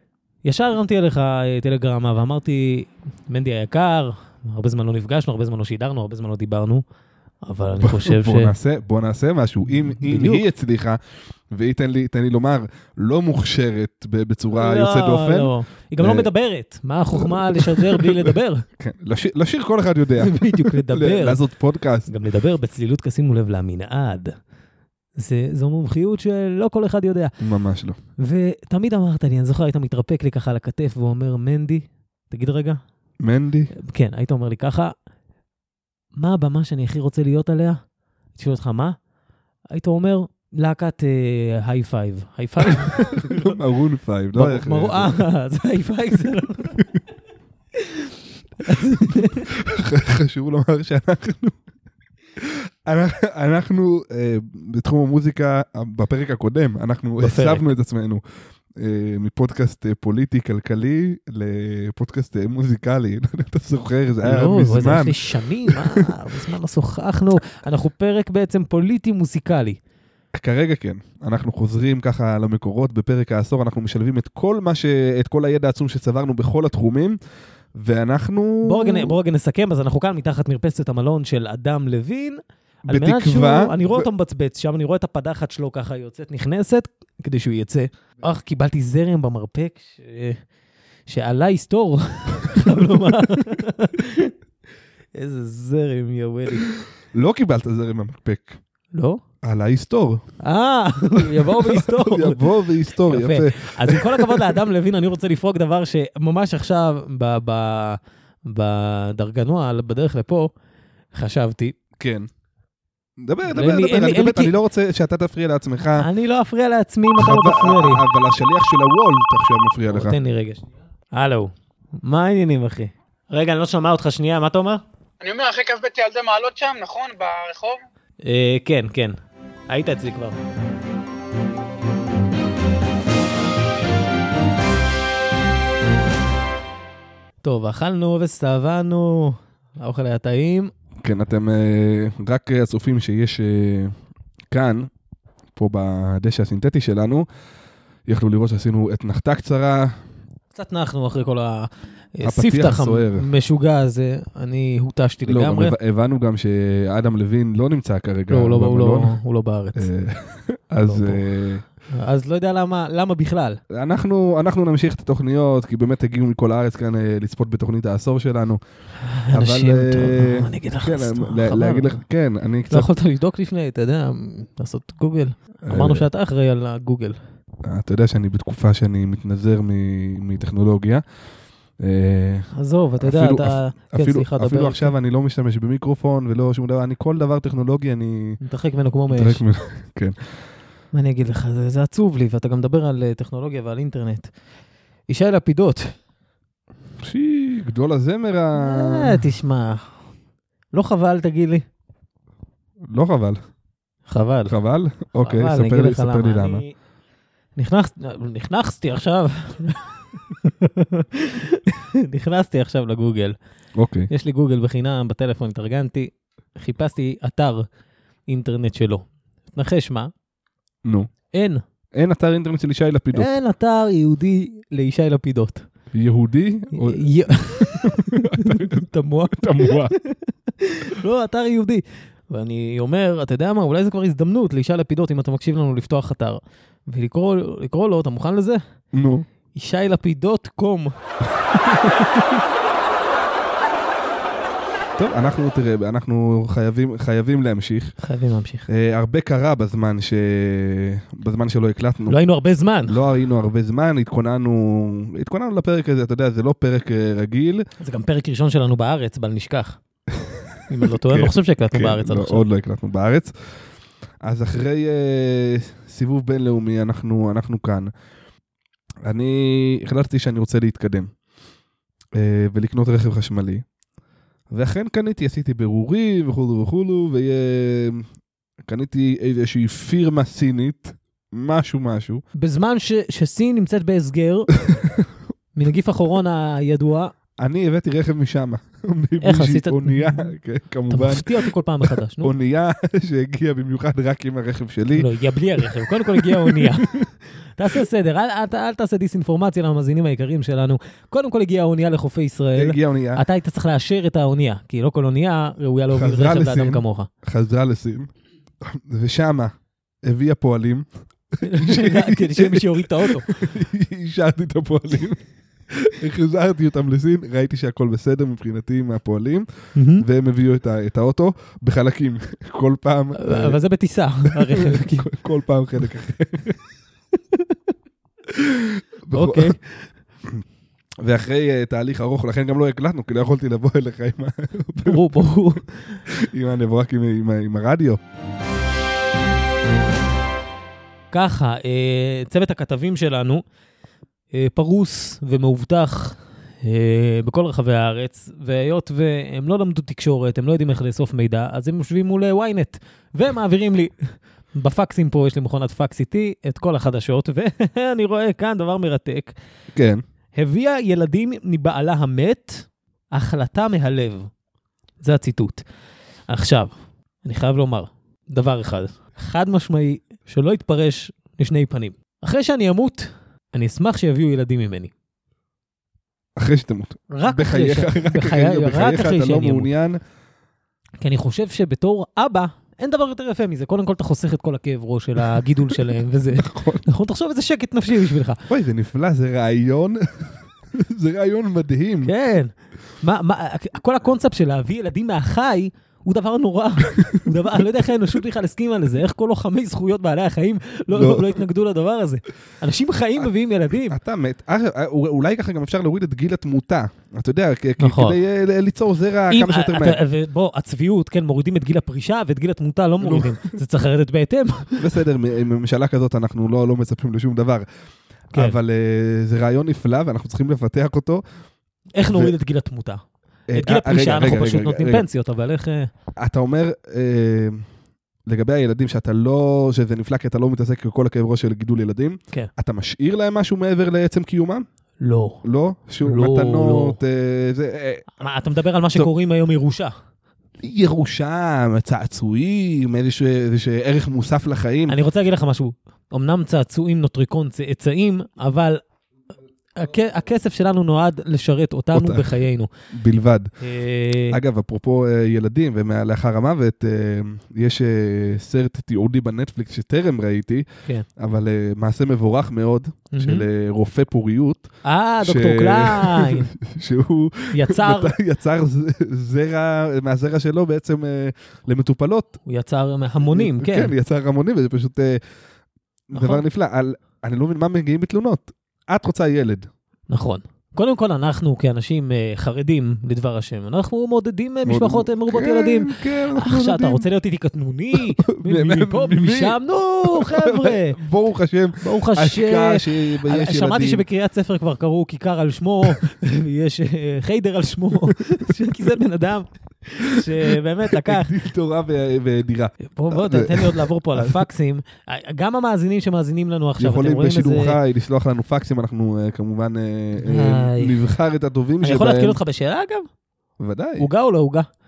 ישר הרמתי אליך אה, טלגרמה ואמרתי, מנדי היקר, הרבה זמן לא נפגשנו, הרבה זמן לא שידרנו, הרבה זמן לא דיברנו, אבל אני חושב ש... בוא נעשה, בוא נעשה משהו. אם, אם בדיוק. היא הצליחה, והיא, תן לי, תן לי לומר, לא מוכשרת ב- בצורה לא, יוצאת דופן, לא. היא גם לא אה, מדברת, מה החוכמה לשדר בלי לדבר? כן, לשיר, לשיר כל אחד יודע. בדיוק, לדבר. לעשות פודקאסט. גם לדבר בצלילות, שימו לב, למנעד. זה, זו מומחיות שלא כל אחד יודע. ממש לא. ותמיד אמרת לי, אני זוכר, היית מתרפק לי ככה על הכתף ואומר, מנדי, תגיד רגע, מנדי, כן, היית אומר לי ככה, מה הבמה שאני הכי רוצה להיות עליה? הייתי שואל אותך, מה? היית אומר, להקת אה, היי פייב. היי פייב? מרון פייב, לא איך... מרו- אה, זה היי פייב, זה לא... חשוב לומר שאנחנו... אנחנו- אנחנו אה, בתחום המוזיקה, אה, בפרק הקודם, אנחנו בפרק. הסבנו את עצמנו אה, מפודקאסט אה, פוליטי-כלכלי לפודקאסט אה, מוזיקלי. לא יודע אם אתה זוכר, זה היה לא, זה היה מזמן. לפני שנים, אה, הרבה זמן לא שוחחנו. אנחנו פרק בעצם פוליטי-מוסיקלי. כרגע כן, אנחנו חוזרים ככה למקורות בפרק העשור, אנחנו משלבים את כל מה ש... את כל הידע העצום שצברנו בכל התחומים, ואנחנו... בואו רגע- בואו רגע נסכם, אז אנחנו כאן מתחת מרפסת המלון של אדם לוין. על מנת בתקווה- שהוא, אני רואה ו- אותו מבצבץ שם, אני רואה את הפדחת שלו ככה יוצאת, נכנסת, כדי שהוא יצא. אך, קיבלתי זרם במרפק, ש... שעלה יסתור, חייב לומר. איזה זרם, יא ולי. לא קיבלת זרם המקפק, לא? עלה היסטור. אה, יבואו ויסתור. יבוא והיסטור, לא. יפה. יפה. אז עם כל הכבוד לאדם לוין, אני רוצה לפרוק דבר שממש עכשיו, ב- ב- בדרגנוע, בדרך לפה, חשבתי. כן. דבר, דבר, אין לי- דבר, אין לי- אין אני לי באמת, כי- אני לא רוצה שאתה תפריע לעצמך. אני לא אפריע לעצמי אם אתה לא אבל- תפריע לי. לא, אבל השליח של הוולט עכשיו מפריע בוא, לך. תן לי רגע שנייה. הלו, מה העניינים אחי? רגע, אני לא שומע אותך שנייה, מה אתה אומר? אני אומר, אחרי כ"ב ילדי מעלות שם, נכון? ברחוב? אה, כן, כן. היית אצלי כבר. טוב, אכלנו ושבענו, האוכל היה טעים. כן, אתם אה, רק אה, הצופים שיש אה, כאן, פה בדשא הסינתטי שלנו, יכלו לראות שעשינו אתנחתה קצרה, קצת נחנו אחרי כל אה, הפתיח ספתח הסוער. המשוגע הזה, אני הותשתי לא, גם אוקיי, לגמרי. הבנ- הבנו גם שאדם לוין לא נמצא כרגע לא, הוא לא- הוא לא- במלון. הוא לא בארץ. אה, אז לא, אז לא יודע למה- למה בכלל. אה, אנחנו אנחנו נמשיך את התוכניות, כי באמת הגיעו מכל הארץ כאן אה, לצפות בתוכנית העשור שלנו. אנשים, אה, טוב, מה אני אגיד לך? כן, אז טוב, לה- חבל. להגיד לך, כן, אני לא קצת... יכולת לבדוק לפני, אתה יודע, לעשות גוגל. אמרנו שאתה אחראי על הגוגל. אה, אתה יודע שאני בתקופה שאני מתנזר מ- מטכנולוגיה. אה, עזוב, אתה יודע, אפילו- אתה... כן, אפילו, סליחה, דבר. אפילו עכשיו אני לא משתמש במיקרופון ולא שום דבר, אני כל דבר טכנולוגי, אני... מתרחק ממנו כמו מתרחק מאש. ממנו. מה אני אגיד לך, זה- זה עצוב לי, ואתה גם מדבר על אה, טכנולוגיה ועל אינטרנט. ישי לפידות. שי, גדול הזמר ה... אה, תשמע, לא חבל, תגיד לי. לא חבל. חבל. חבל? אוקיי, חבל, אני ספר אגיד לי, לך ספר לי למה. אני נכנס- נכנסתי עכשיו. נכנסתי עכשיו לגוגל. אוקיי. יש לי גוגל בחינם, בטלפון התארגנתי, חיפשתי אתר אינטרנט שלו. תנחש מה? נו. אין. אין אתר אינטרנט של ישי לפידות. אין אתר יהודי לישי לפידות. יהודי? או- אה, י- תמוה. תמוה. לא, אתר יהודי. ואני אומר, אתה יודע מה, אולי זו כבר הזדמנות לישי לפידות, אם אתה מקשיב לנו, לפתוח אתר. ולקרוא לקרוא לו, אתה מוכן לזה? נו. ישי לפידות קום. טוב, אנחנו, תראה, אנחנו חייבים- חייבים להמשיך. חייבים להמשיך. אה, הרבה קרה בזמן ש... בזמן שלא הקלטנו. לא היינו הרבה זמן. לא היינו הרבה זמן, התכוננו, התכוננו לפרק הזה, אתה יודע, זה לא פרק אה, רגיל. זה גם פרק ראשון שלנו בארץ, בל נשכח. אם אני לא טועה, אני לא כן, חושב שהקלטנו בארץ עד לא, עכשיו. עוד לא הקלטנו בארץ. אז אחרי אה, סיבוב בינלאומי, אנחנו, אנחנו כאן. אני החלטתי שאני רוצה להתקדם אה, ולקנות רכב חשמלי. ואכן קניתי, עשיתי בירורים וכולו וכולו, וקניתי איזושהי פירמה סינית, משהו משהו. בזמן ש, שסין נמצאת בהסגר, מנגיף הקורונה הידוע, אני הבאתי רכב משם. באיזושהי עשית? אונייה, כן, אתה כמובן. מפתיע אותי כל פעם מחדש, נו. אונייה שהגיעה במיוחד רק עם הרכב שלי. לא, הגיע בלי הרכב, קודם כל הגיעה אונייה. תעשה סדר, אל, אל, אל תעשה דיסאינפורמציה למאזינים היקרים שלנו. קודם כל הגיעה האונייה לחופי ישראל, הגיעה אונייה. אתה היית צריך לאשר את האונייה, כי לא כל אונייה ראויה להוביל חזרה רכב לסין. לאדם כמוך. חזרה לסין, ושמה הביאה פועלים, כדי כן, שיהיה מי שיוריד את האוטו. השארתי את הפועלים, החזרתי אותם לסין, ראיתי שהכל בסדר מבחינתי עם הפועלים, והם הביאו את, ה- את האוטו בחלקים, כל פעם, אבל זה בטיסה, הרכב. כאילו. כל, כל פעם חלק אחר. בכל- אוקיי. ואחרי אה, תהליך ארוך, לכן גם לא הקלטנו, כי לא יכולתי לבוא אליך עם, ה- ברור, ברור. עם הנברק, עם, עם, ה- עם הרדיו. ככה, אה, צוות הכתבים שלנו אה, פרוס ומאובטח אה, בכל רחבי הארץ, והיות והם לא למדו תקשורת, הם לא יודעים איך לאסוף מידע, אז הם יושבים מול אה, ynet, והם מעבירים לי. בפקסים פה יש לי מכונת פקס איתי, את כל החדשות, ואני רואה כאן דבר מרתק. כן, הביאה ילדים מבעלה המת, החלטה מהלב. זה הציטוט. עכשיו, אני חייב לומר דבר אחד, חד משמעי, שלא יתפרש לשני פנים. אחרי שאני אמות, אני אשמח שיביאו ילדים ממני. אחרי שתמות. רק אחרי בחייך, ש... רק בחיי- אחרי- רק בחייך אחרי אתה לא שאני אמות. מעוניין. כי אני חושב שבתור אבא, אין דבר יותר יפה מזה. קודם כל, אתה חוסך את כל הכאב ראש של הגידול שלהם, וזה... נכון. נכון, תחשוב איזה שקט נפשי בשבילך. אוי, זה נפלא, זה רעיון, זה רעיון מדהים. כן. מה, מה, כל הקונספט של להביא ילדים מהחי הוא דבר נורא. הוא דבר, אני לא יודע איך האנושות בכלל הסכימה לזה, איך כל לוחמי זכויות בעלי החיים לא, לא. לא. לא התנגדו לדבר הזה. אנשים חיים מביאים ילדים. אתה מת, אה, אולי ככה גם אפשר להוריד את גיל התמותה, אתה יודע, כ- כ- נכון. כדי אה, ל- ליצור זרע אם- אה, כמה שיותר אתה- מהר. ובוא, הצביעות, כן, מורידים את גיל הפרישה ואת גיל התמותה לא מורידים. זה צריך לרדת בהתאם. בסדר, מ- מממשלה כזאת אנחנו לא לא מצפים לשום דבר, כן. אבל אה, זה רעיון נפלא ואנחנו צריכים לפתח אותו. איך ו- נוריד את גיל התמותה? אה, את גיל אה, רגע, הפרישה אנחנו רגע, פשוט רגע, נותנים רגע. פנסיות, אבל איך... אה, אתה אומר, אה, לגבי הילדים שאתה לא, שזה נפלא כי אתה לא מתעסק בכל הכאב ראש של גידול ילדים, כן. אתה משאיר להם משהו מעבר לעצם קיומם? לא. לא? שום לא, מתנות, אה, זה... אה, מה, אתה מדבר על מה שקוראים היום ירושה. ירושה, צעצועים, איזשהו, איזשהו ערך מוסף לחיים. אני רוצה להגיד לך משהו. אמנם צעצועים נוטריקון צאצאים, אבל הכ- הכסף שלנו נועד לשרת אותנו אותך. בחיינו. בלבד. אה, אגב, אפרופו אה, ילדים ולאחר המוות, אה, יש אה, סרט תיעודי בנטפליקס שטרם ראיתי, כן. אבל אה, מעשה מבורך מאוד של אה, רופא פוריות, אה, ש- דוקטור קליין, שהוא יצר, מת- יצר ז- זרע, מהזרע שלו בעצם אה, למטופלות. הוא יצר המונים, כן. כן, יצר המונים, וזה פשוט אה, נכון. דבר נפלא. על- אני לא מבין מה מגיעים בתלונות. את רוצה ילד. נכון. קודם כל, אנחנו כאנשים אה, חרדים לדבר השם, אנחנו מעודדים אה, משפחות אה, מרובות כן, ילדים. כן, אנחנו אח שאתה יודעים. רוצה להיות איתי קטנוני, מ- מ- מפה, מ- מי? משם, נו, חבר'ה, ברוך השם, ברוך השם. השקעה שיש ילדים. שמעתי שבקריית ספר כבר קראו כיכר על שמו, ויש אה, חיידר על שמו, כי זה בן אדם שבאמת לקח. גיל תורה ו- ודירה. בוא, בוא, תן לי עוד לעבור פה על הפקסים. גם המאזינים שמאזינים לנו עכשיו, אתם יכולים רואים איזה... בשידור חי לשלוח לנו פקסים, אנחנו אה, כמובן אה, אה, איי. נבחר את הטובים שבהם. אני יכול להתקיל אותך בשאלה אגב? ודאי. עוגה או לא עוגה?